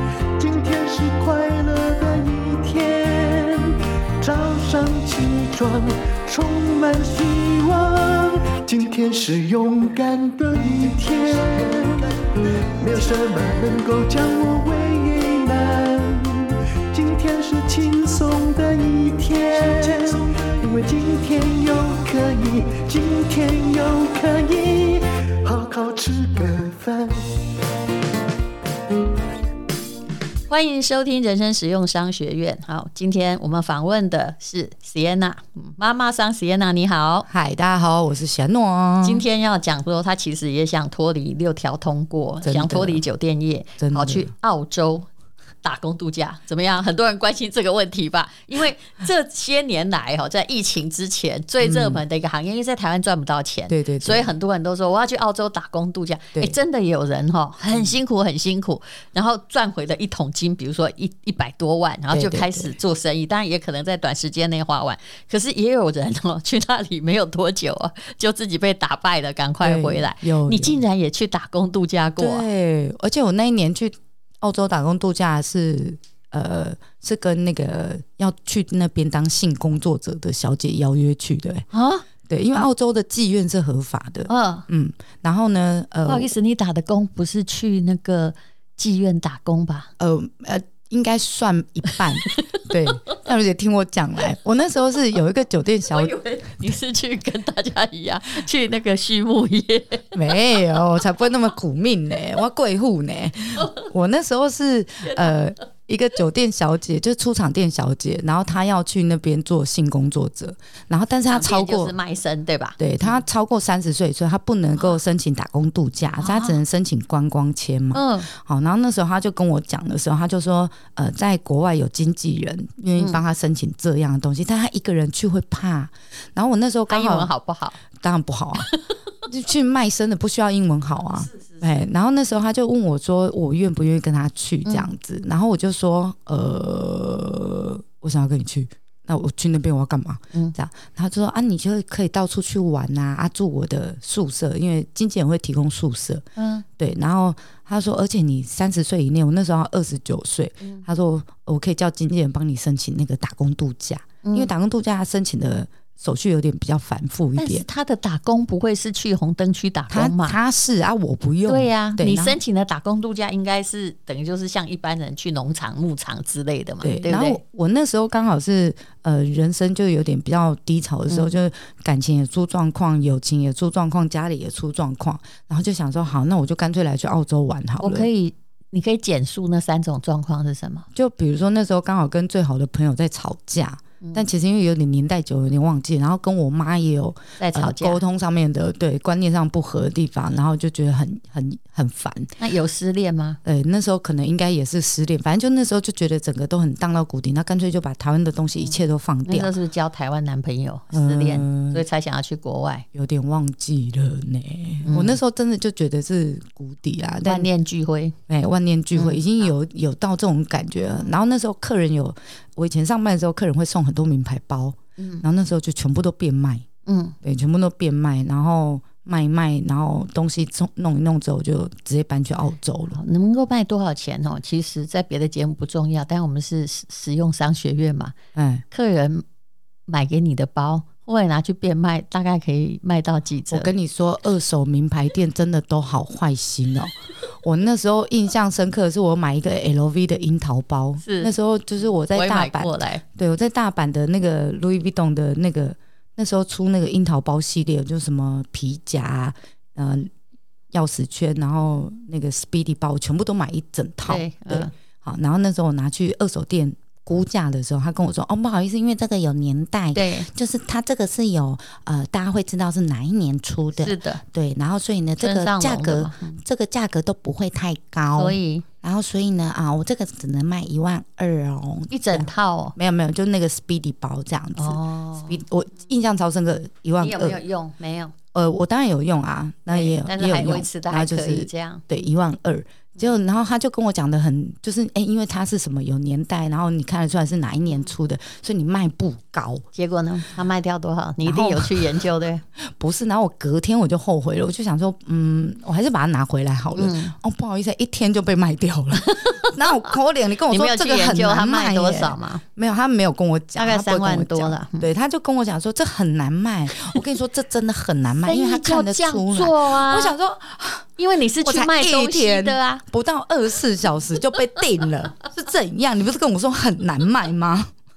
今天是快乐的一天，早上起床充满希望。今天是勇敢的一天，没有什么能够将我为难。今天是轻松的一天，因为今天又可以，今天又可以好好吃个饭。欢迎收听人生实用商学院。好，今天我们访问的是 Sienna 嗯妈妈桑 Sienna，你好。嗨，大家好，我是贤诺。今天要讲说，她其实也想脱离六条通过，真的想脱离酒店业真，的跑去澳洲打工度假，怎么样？很多人关心这个问题吧？ 因为这些年来哈，在疫情之前最热门的一个行业，因为在台湾赚不到钱，对对对所以很多人都说我要去澳洲打工度假。对嗯诶真的有人哈，很辛苦，很辛苦，然后赚回了一桶金，比如说一一百多万，然后就对对开始做生意。当然也可能在短时间内花完，可是也有人哦，去那里没有多久啊，就自己被打败了，赶快回来。对哦有你有竟然也去打工度假过、啊？对，而且我那一年去澳洲打工度假是呃是跟那个要去那边当性工作者的小姐邀约去的、欸啊，对，因为澳洲的妓院是合法的。嗯，嗯，然后呢，不好呃意思，你打的工不是去那个妓院打工吧？呃呃，应该算一 半。对，大如姐听我讲来，我那时候是有一个酒店小我以为你是去跟大家一样 去那个畜牧业， 没有，我才不会那么苦命呢、我要贵妇呢。我那时候是呃一个酒店小姐，就是出场店小姐，然后她要去那边做性工作者，然后但是她超就过是。嗯卖身对吧？对她超过三十岁，所以她不能够申请打工度假，她只能申请观光签嘛。啊嗯，好，然后那时候他就跟我讲的时候，他就说，呃，在国外有经纪人愿嗯意帮他申请这样的东西，但他一个人去会怕。然后我那时候他刚英好文好不好？当然 不好啊，就去卖身的不需要英文好啊。哎，然后那时候他就问我说，我愿不愿意跟他去这样子？嗯然后我就说，呃，我想要跟你去。那我去那边我要干嘛？嗯这样，他就说啊，你就可以到处去玩啊，啊，住我的宿舍，因为经纪人会提供宿舍。嗯，对，然后他说，而且你三十岁以内，我那时候二十九岁，嗯他说我可以叫经纪人帮你申请那个打工度假，嗯因为打工度假他申请的手续有点比较繁复一但是点。他的打工不会是去红灯区打他工嘛？他是啊，我不用。对呀、对你然后申请的打工度假应该是等于就是像一般人去农场、牧场之类的嘛，对，不然后对？我我那时候刚好是呃，人生就有点比较低潮嗯的时候，就是感情也出状况，友情也出状况，家里也出状况，然后就想说，好，那我就干脆来去澳洲玩好了。我可以，你可以简述那三种状况是什么？就比如说那时候刚好跟最好的朋友在吵架，嗯但其实因为有点年代久，有点忘记，然后跟我妈也有在呃吵架，沟通上面的对观念上不合的地方，然后就觉得很很很烦。那有失恋吗？呃，那时候可能应该也是失恋，反正就那时候就觉得整个都很荡到谷底，那干脆就把台湾的东西一切都放那时掉，候是不是交台湾男朋友失恋，嗯所以才想要去国外有点忘记了呢。我那时候真的就觉得是谷底啦，嗯但万念嗯俱灰。哎、万念俱灰，已经有有到这种感觉了。然后那时候客人有，我以前上班的时候，客人会送很多名牌包，然后那时候就全部都变卖，嗯，对，全部都变卖，然后卖一卖，然后东西弄弄一弄之后，就直接搬去澳洲了。好能够卖多少钱哦？其实，在别的节目不重要，但我们是实实用商学院嘛，哎，客人买给你的包，后来拿去变卖，大概可以卖到几折？我跟你说，二手名牌店真的都好坏心哦。我那时候印象深刻的是，我买一个 LV 的樱桃包，是那时候就是我在我也大买阪过来，对，我在大阪的那个 Louis Vuitton 的那个那时候出那个樱桃包系列，就是什么皮夹、呃钥匙圈，然后那个 Speedy 包，我全部都买一整套。对嗯好，然后那时候我拿去二手店估价的时候，他跟我说：“哦，不好意思，因为这个有年代，对，就是它这个是有呃，大家会知道是哪一年出的，是的，对，然后所以呢，这村个上价隆的格嘛嗯这个价格都不会太高，所以然后所以呢啊，我这个只能卖一万二哦，一整套哦。没有没有，就那个 Speedy 包这样子。哦，比我印象超深刻，一万你有没有二，用？没有，呃，我当然有用啊，那也有但也是有还用维持，的然后还就可以是这样。对一万二，结果然后他就跟我讲的很，就是哎、因为它是什么有年代，然后你看得出来是哪一年出的，所以你卖不高，结果呢，他卖掉多少？你一然定后有去研究对？不是。然后我隔天我就后悔了，我就想说，嗯，我还是把它拿回来好了。嗯，哦，不好意思，一天就被卖掉了。 然后可怜，你 跟我你没有说去这个研很究它难卖耶多少？嘛？没有，他没有跟我大讲，概他不会三万跟我多讲了。嗯对，他就跟我讲说这很难卖。我跟你说，这真的很难 卖，因为他看得生意就这出样来。做啊。我想说，因为你是我去才卖一东西天的啊，不到二十四小时就被定 了，是怎样？你不是跟我说很难卖吗？